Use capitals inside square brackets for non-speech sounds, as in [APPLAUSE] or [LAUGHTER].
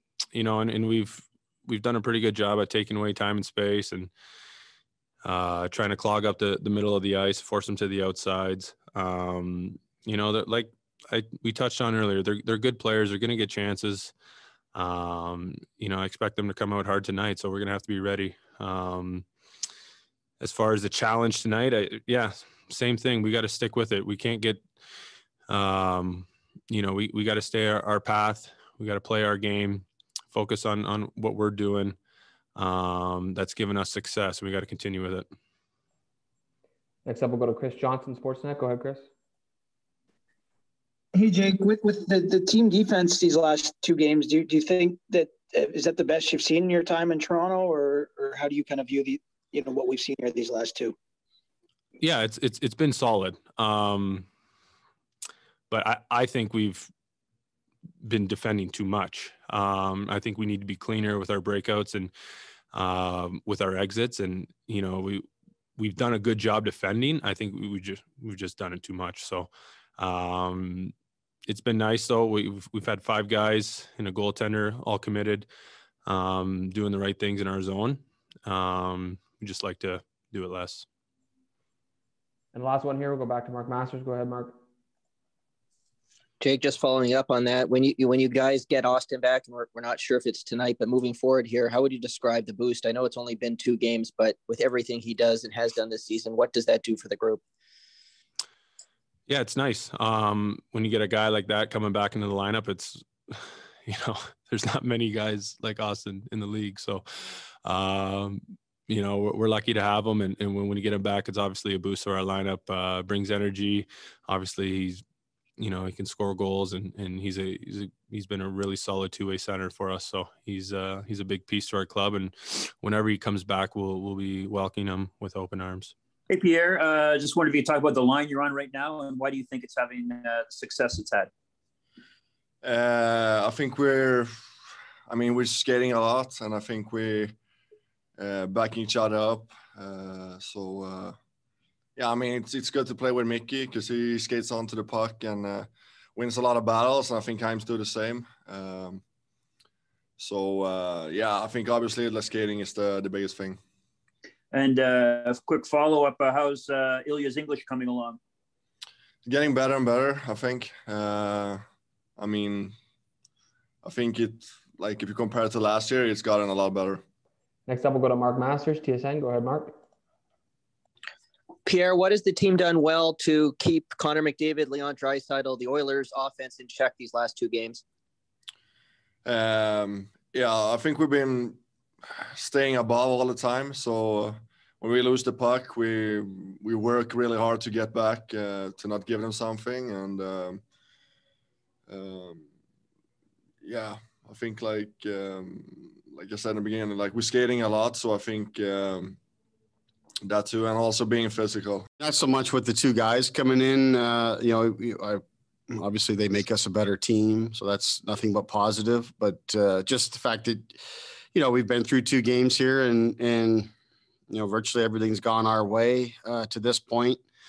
you know, and, and we've we've done a pretty good job at taking away time and space and uh, trying to clog up the, the middle of the ice, force them to the outsides. Um, you know, that like I we touched on earlier, they're they're good players. They're going to get chances. Um, you know, I expect them to come out hard tonight, so we're going to have to be ready. Um, as far as the challenge tonight, I, yeah, same thing. We got to stick with it. We can't get, um, you know, we, we got to stay our, our path. We got to play our game, focus on, on what we're doing. Um, that's given us success. We got to continue with it. Next up, we'll go to Chris Johnson, Sportsnet. Go ahead, Chris. Hey, Jake, with, with the, the team defense these last two games, do you, do you think that is that the best you've seen in your time in Toronto or, or how do you kind of view the, you know, what we've seen here these last two? Yeah, it's it's it's been solid. Um, but I, I think we've been defending too much. Um, I think we need to be cleaner with our breakouts and um, with our exits. And you know, we we've done a good job defending. I think we, we just we've just done it too much. So um, it's been nice though. We've we've had five guys and a goaltender all committed, um, doing the right things in our zone. Um, we just like to do it less. And last one here, we'll go back to Mark Masters. Go ahead, Mark. Jake, just following up on that, when you when you guys get Austin back, and we're, we're not sure if it's tonight, but moving forward here, how would you describe the boost? I know it's only been two games, but with everything he does and has done this season, what does that do for the group? Yeah, it's nice. Um, when you get a guy like that coming back into the lineup, it's [LAUGHS] you know, [LAUGHS] there's not many guys like Austin in the league. So um, you know, we're, we're, lucky to have him. And, and when, when we get him back, it's obviously a boost to our lineup, uh, brings energy. Obviously, he's, you know, he can score goals and, and he's a, he's a, he's been a really solid two way center for us. So he's, uh, he's a big piece to our club. And whenever he comes back, we'll, we'll be welcoming him with open arms. Hey, Pierre, uh, just wanted to talk about the line you're on right now and why do you think it's having uh, the success it's had? Uh, I think we're, I mean, we're skating a lot and I think we, backing each other up. Uh, so uh, yeah, I mean it's it's good to play with Mickey because he skates onto the puck and wins a lot of battles, and I think Heims do the same. Um, so uh, yeah, I think obviously the skating is the, the biggest thing. And uh, a quick follow up: uh, How's Ilya's English coming along? Getting better and better, I think. I mean, I think it like if you compare it to last year, it's gotten a lot better. Next up, we'll go to Mark Masters, TSN. Go ahead, Mark. Pierre, what has the team done well to keep Connor McDavid, Leon Draisaitl, the Oilers' offense in check these last two games? Um, yeah, I think we've been staying above all the time. So when we lose the puck, we we work really hard to get back uh, to not give them something, and um, um, yeah, I think like um, like I said in the beginning, like we're skating a lot, so I think um, that too, and also being physical. Not so much with the two guys coming in. Uh, you know, I, obviously they make us a better team, so that's nothing but positive. But uh, just the fact that you know we've been through two games here, and and you know virtually everything's gone our way uh, to this point.